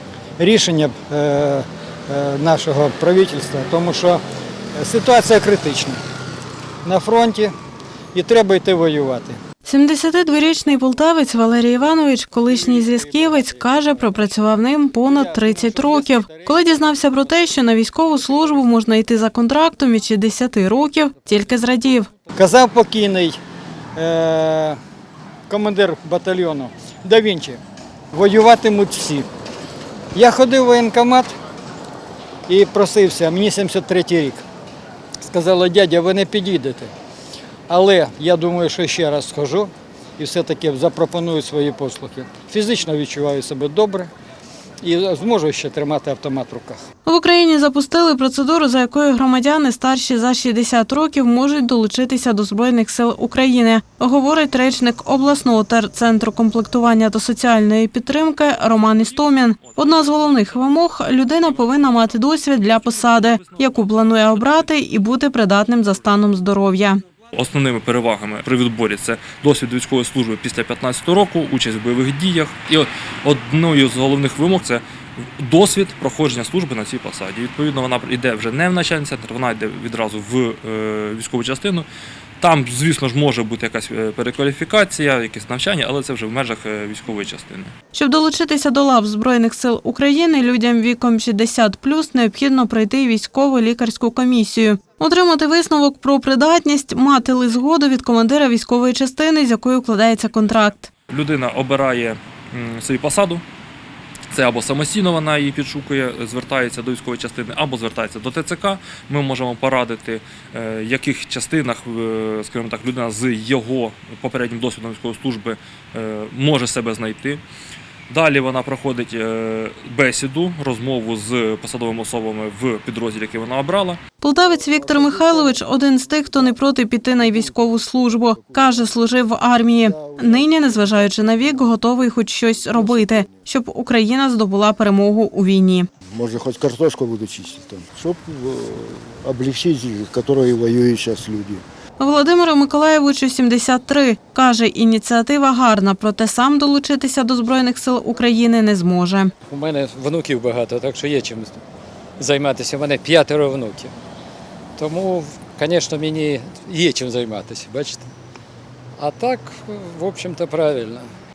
рішення е, е, нашого правительства, тому що ситуація критична на фронті і треба йти воювати. 72-річний полтавець Валерій Іванович, колишній зв'язківець, каже, пропрацював ним понад 30 років. Коли дізнався про те, що на військову службу можна йти за контрактом від 60 років, тільки зрадів. Казав покійний е, командир батальйону Да Вінчі, воюватимуть всі. Я ходив в воєнкомат і просився, мені 73 рік. Сказали, дядя, ви не підійдете. Але я думаю, що ще раз схожу і все-таки запропоную свої послуги. Фізично відчуваю себе добре і зможу ще тримати автомат в руках. В Україні запустили процедуру, за якою громадяни старші за 60 років можуть долучитися до збройних сил України. Говорить речник обласного терцентру комплектування та соціальної підтримки Роман Істомін. Одна з головних вимог людина повинна мати досвід для посади, яку планує обрати, і бути придатним за станом здоров'я. Основними перевагами при відборі це досвід військової служби після 15 року, участь в бойових діях. І одною з головних вимог це досвід проходження служби на цій посаді. Відповідно, вона йде вже не в начальний центр, вона йде відразу в е, військову частину. Там, звісно ж, може бути якась е, перекваліфікація, якесь навчання, але це вже в межах е, військової частини. Щоб долучитися до лав Збройних сил України, людям віком 60 необхідно пройти військову лікарську комісію, отримати висновок про придатність, мати лист згоду від командира військової частини, з якою укладається контракт. Людина обирає свою посаду. Це або самостійно вона її підшукує, звертається до військової частини, або звертається до ТЦК. Ми можемо порадити, е, в яких частинах, е, скажімо так, людина з його попереднім досвідом військової служби е, може себе знайти. Далі вона проходить е, бесіду, розмову з посадовими особами в підрозділі, який вона обрала. Полтавець Віктор Михайлович один з тих, хто не проти піти на військову службу. Каже, служив в армії. Нині, незважаючи на вік, готовий хоч щось робити, щоб Україна здобула перемогу у війні. Может, хоть картошку буду чистить там, чтобы облегчить, которые воюют сейчас люди. Володимиру Миколаєвичу 73. Каже, ініціатива гарна, проте сам долучитися до Збройних сил України не зможе. У мене внуків багато, так що є чим займатися. У мене п'ятеро внуків. Тому, звісно, мені є чим займатися, бачите? А так, в общем-то, правильно.